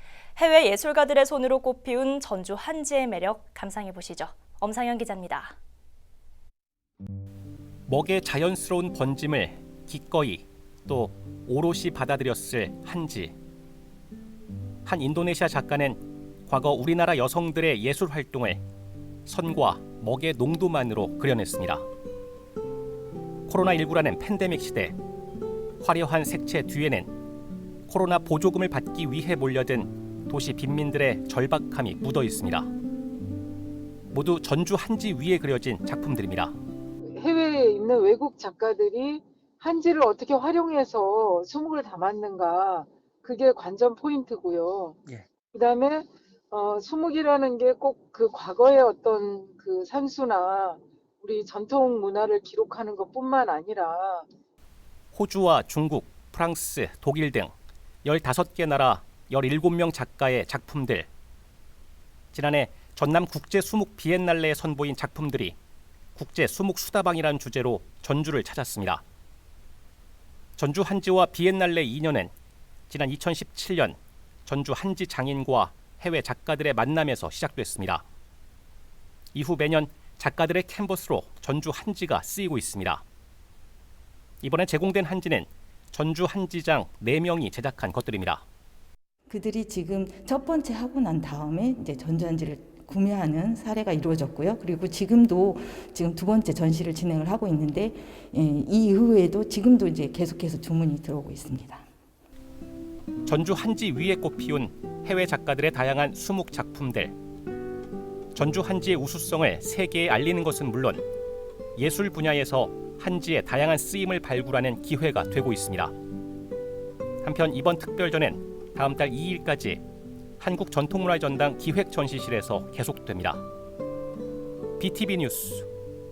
해외 예술가들의 손으로 꽃피운 전주 한지의 매력 감상해 보시죠. 엄상현 기자입니다. 먹의 자연스러운 번짐을 기꺼이 또 오롯이 받아들였을 한지. 한 인도네시아 작가는 과거 우리나라 여성들의 예술 활동을 선과 먹의 농도만으로 그려냈습니다. 코로나19라는 팬데믹 시대 화려한 색채 뒤에는 코로나 보조금을 받기 위해 몰려든 도시 빈민들의 절박함이 묻어 있습니다. 모두 전주 한지 위에 그려진 작품들입니다. 해외에 있는 외국 작가들이 한지를 어떻게 활용해서 수묵을 담았는가 그게 관전 포인트고요. 예. 그다음에 어, 수묵이라는 게 꼭 그 과거의 어떤 그 산수나 우리 전통 문화를 기록하는 것뿐만 아니라 호주와 중국, 프랑스, 독일 등 15개 나라 17명 작가의 작품들. 지난해 전남 국제 수묵 비엔날레에 선보인 작품들이 국제 수묵 수다방이라는 주제로 전주를 찾았습니다. 전주 한지와 비엔날레 인연은 지난 2017년 전주 한지 장인과 해외 작가들의 만남에서 시작됐습니다. 이후 매년 작가들의 캔버스로 전주 한지가 쓰이고 있습니다. 이번에 제공된 한지는 전주 한지장 4명이 제작한 것들입니다. 그들이 지금 첫 번째 하고 난 다음에 이제 전전지를 구매하는 사례가 이루어졌고요. 그리고 지금도 지금 두 번째 전시를 진행을 하고 있는데 예, 이 이후에도 지금도 이제 계속해서 주문이 들어오고 있습니다. 전주 한지 위에 꽃피운 해외 작가들의 다양한 수묵 작품들. 전주 한지의 우수성을 세계에 알리는 것은 물론 예술 분야에서 한지의 다양한 쓰임을 발굴하는 기회가 되고 있습니다. 한편 이번 특별전은 다음 달 2일까지 한국 전통문화 전당 기획 전시실에서 계속됩니다. BTV 뉴스